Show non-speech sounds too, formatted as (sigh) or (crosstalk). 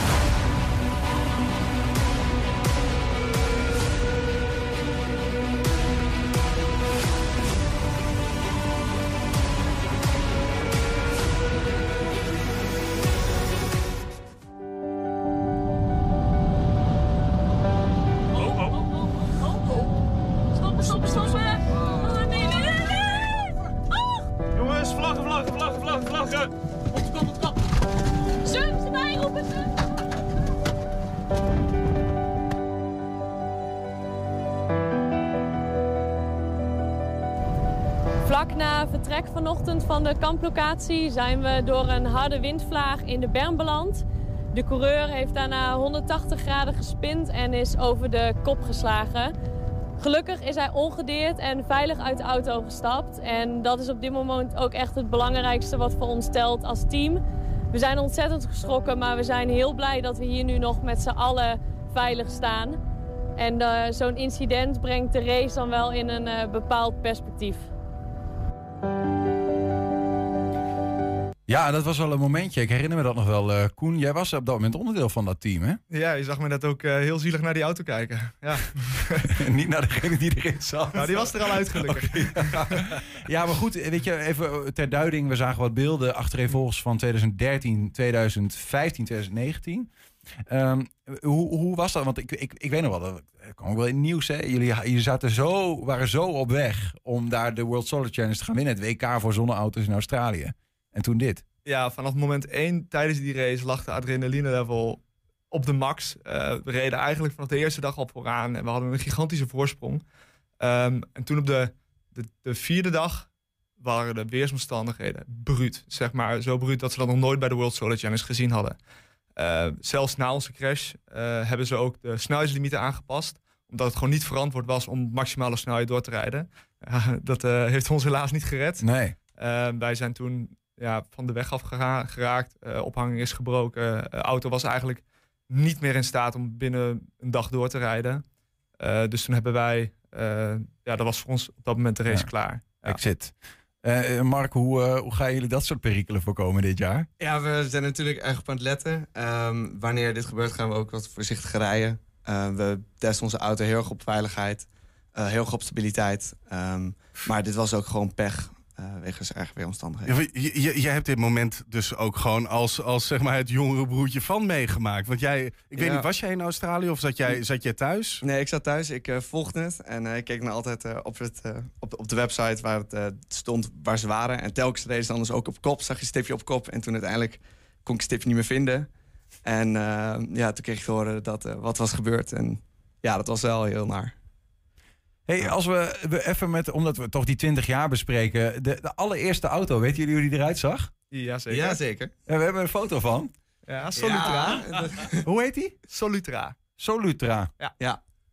Vertrek vanochtend van de kamplocatie zijn we door een harde windvlaag in de berm beland. De coureur heeft daarna 180 graden gespind en is over de kop geslagen. Gelukkig is hij ongedeerd en veilig uit de auto gestapt. En dat is op dit moment ook echt het belangrijkste wat voor ons telt als team. We zijn ontzettend geschrokken, maar we zijn heel blij dat we hier nu nog met z'n allen veilig staan. En eh, zo'n incident brengt de race dan wel in een eh, bepaald perspectief. Ja, dat was wel een momentje. Ik herinner me dat nog wel. Eh, Koen, jij was op dat moment onderdeel van dat team, hè? Ja, je zag me net ook eh, heel zielig naar die auto kijken. Ja. (laughs) Niet naar degene die erin zat. Nou, die was er al uit gelukkig. (laughs) Ja, maar goed, weet je, even ter duiding. We zagen wat beelden achtereenvolgens van 2013, 2015, 2019. Ehm, hoe, hoe was dat? Want ik, ik, ik weet nog wel, dat kwam ook wel in het nieuws. Hè? Jullie, jullie zaten zo, waren zo op weg om daar de World Solar Challenge te gaan winnen. Het WK voor zonneauto's in Australië. En toen dit. Ja, vanaf moment één tijdens die race lag de adrenaline level op de max. Eh, we reden eigenlijk vanaf de eerste dag al vooraan en we hadden een gigantische voorsprong. Ehm, en toen op de, de, de vierde dag waren de weersomstandigheden bruut. Zeg maar zo bruut dat ze dat nog nooit bij de World Solar Challenge gezien hadden. Eh, zelfs na onze crash eh, hebben ze ook de snelheidslimieten aangepast. Omdat het gewoon niet verantwoord was om maximale snelheid door te rijden. (laughs) Dat heeft ons helaas niet gered. Nee. Eh, wij zijn toen ja, van de weg af gera- geraakt. Eh, ophanging is gebroken. De auto was eigenlijk niet meer in staat om binnen een dag door te rijden. Eh, dus toen hebben wij... eh, ja, dat was voor ons op dat moment de race Ja. klaar. Ja. Exit. Eh, Mark, hoe, eh, hoe gaan jullie dat soort perikelen voorkomen dit jaar? Ja, we zijn natuurlijk erg op aan het letten. Ehm, wanneer dit gebeurt gaan we ook wat voorzichtiger rijden. Eh, we testen onze auto heel erg op veiligheid. eh, heel erg op stabiliteit. Ehm, maar dit was ook gewoon pech. Eh wegens erg weeromstandigheden. Ja, je, je, jij hebt dit moment dus ook gewoon als, als zeg maar het jongere broertje van meegemaakt. Want jij, ik weet niet, was jij in Australië of zat jij, zat jij thuis? Nee, ik zat thuis. Ik eh, volgde het. En eh, ik keek naar altijd op, het, op, de, op de website waar het stond waar ze waren. En telkens reden ze anders ook op kop. Zag je stipje op kop. En toen uiteindelijk kon ik het stipje niet meer vinden. En ja, toen kreeg ik te horen dat wat was gebeurd. En ja, dat was wel heel naar. Hey, als we, we even met, omdat we toch die 20 jaar bespreken, de, de allereerste auto, weten jullie hoe die eruit zag? Ja, zeker. Ja, zeker. Ja, we hebben een foto van. Ja, Solutra. (laughs) Hoe heet die? Solutra. Solutra. Ja. ja.